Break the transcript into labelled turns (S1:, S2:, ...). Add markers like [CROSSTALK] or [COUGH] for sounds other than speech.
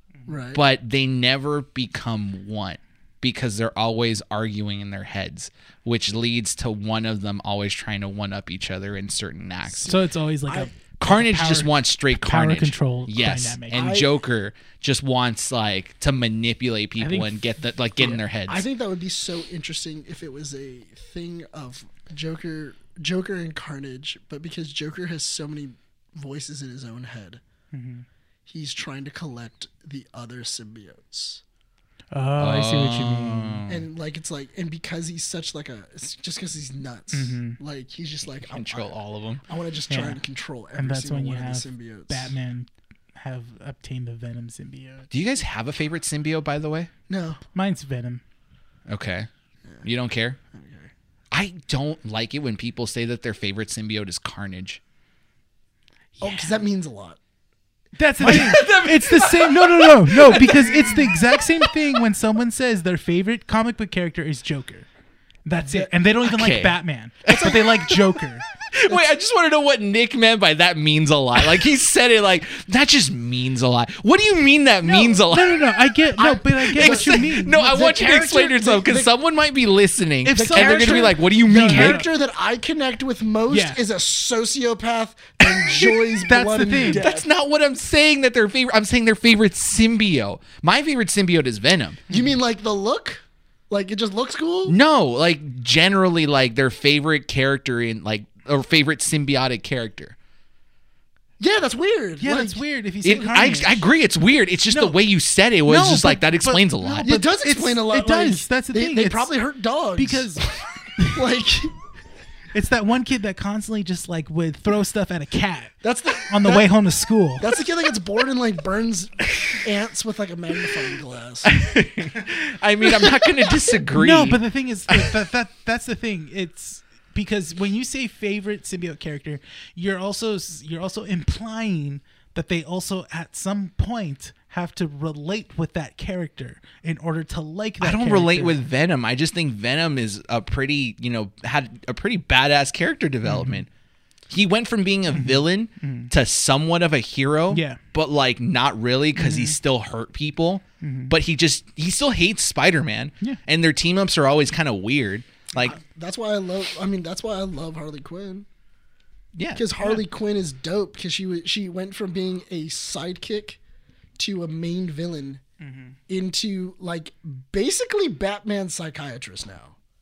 S1: Right.
S2: but they never become one because they're always arguing in their heads, which leads to one of them always trying to one up each other in certain acts.
S3: so it's always like a
S2: Carnage
S3: Power-
S2: just wants straight
S3: power
S2: carnage.
S3: control
S2: yes,
S3: dynamic.
S2: and
S1: I-
S2: Joker just wants like to manipulate people
S3: think-
S2: and get the like get in their heads.
S1: I think that would be so interesting if it was a thing of Joker Joker and Carnage, but because Joker has so many voices in his own head,
S3: Mm-hmm.
S1: he's trying to collect the other symbiotes.
S3: Oh, I see what you
S2: Oh,
S3: mean.
S1: And like it's like and because he's such like a it's just because he's nuts, like he's just like I-
S2: control
S1: I,
S2: all of them.
S1: I want to just try
S3: Mm-hmm. Yeah.
S1: and control every
S3: And that's
S1: single
S3: when you
S1: one
S3: have
S1: of the symbiotes.
S3: Batman have obtained the Venom symbiote.
S2: Do you guys have a favorite symbiote, by the way?
S1: No,
S3: Mine's Venom.
S2: Okay. You don't care? I don't like it when people say that their favorite symbiote is
S3: [LAUGHS]
S2: Carnage.
S1: Oh, because that means a lot.
S3: [LAUGHS] That's the thing. it's the same. No, no, no, no. Because it's the exact same thing when someone says their favorite comic book character is Joker. That's it, and they don't even
S2: Okay.
S3: like Batman, but they like Joker.
S2: Wait, I just want to know what Nick meant by that means a lot. Like he said it like that just means a lot. What do you mean that means a lot?
S3: No, no, no. I get no, but I get what you
S2: Ex-
S3: mean.
S2: No, I want you to
S1: character-
S2: explain yourself
S1: the-
S2: because
S1: the-
S2: someone might be listening
S3: If
S2: and
S3: some-
S2: they're going to be
S3: character-
S2: like, "What do you
S1: The
S2: mean?"
S1: character that I connect with most
S3: Yeah.
S1: is a sociopath [LAUGHS] that enjoys
S3: That's
S1: blood
S3: the
S1: and
S3: thing.
S1: death.
S2: That's not what I'm saying. That their favorite. I'm saying their favorite symbiote. My favorite symbiote is Venom.
S1: You mean like the look? Like it just looks cool?
S2: No, like generally, like their favorite character in like or favorite symbiotic character.
S1: Yeah, that's weird.
S3: Yeah,
S1: like,
S3: that's weird. If you say
S2: It, I,
S3: Carnage.
S2: I agree. It's weird. It's just
S3: No.
S2: the way you said it was
S3: No,
S2: just like
S3: but-
S2: that explains a
S3: but-
S2: lot.
S3: no,
S1: It
S3: but
S1: does
S3: it's-
S1: explain a lot.
S3: it does.
S1: like,
S3: That's the
S1: they,
S3: thing.
S1: They
S3: It's-
S1: probably hurt dogs
S3: because
S1: [LAUGHS] like
S3: it's that one kid that constantly just like would throw stuff at a cat
S1: that's the
S3: on the
S1: that-
S3: way home to school.
S1: That's the kid that gets bored and like burns ants with like a magnifying glass.
S2: I mean, I'm not going
S3: [LAUGHS]
S2: to disagree.
S3: No, but the thing is that, that, that that's the thing. It's because when you say favorite symbiote character, you're also you're also implying that they also at some point have to relate with that character in order to like that
S2: I don't
S3: character.
S2: relate with Venom. I just think Venom is a pretty, you know, had a pretty badass character development.
S3: Mm-hmm.
S2: He went from being a villain to somewhat of a hero,
S3: Yeah. Mm-hmm.
S2: but like not really because he still hurt people. But he just he still hates Spider Man,
S3: Yeah. Uh,
S2: and their team ups are always kind of weird. Like
S1: That's why I love I mean that's why I love Harley Quinn.
S2: Yeah.
S1: because Harley Quinn is dope because she was she went from being a sidekick to a main villain
S3: Mm-hmm.
S1: into like basically Batman's psychiatrist now.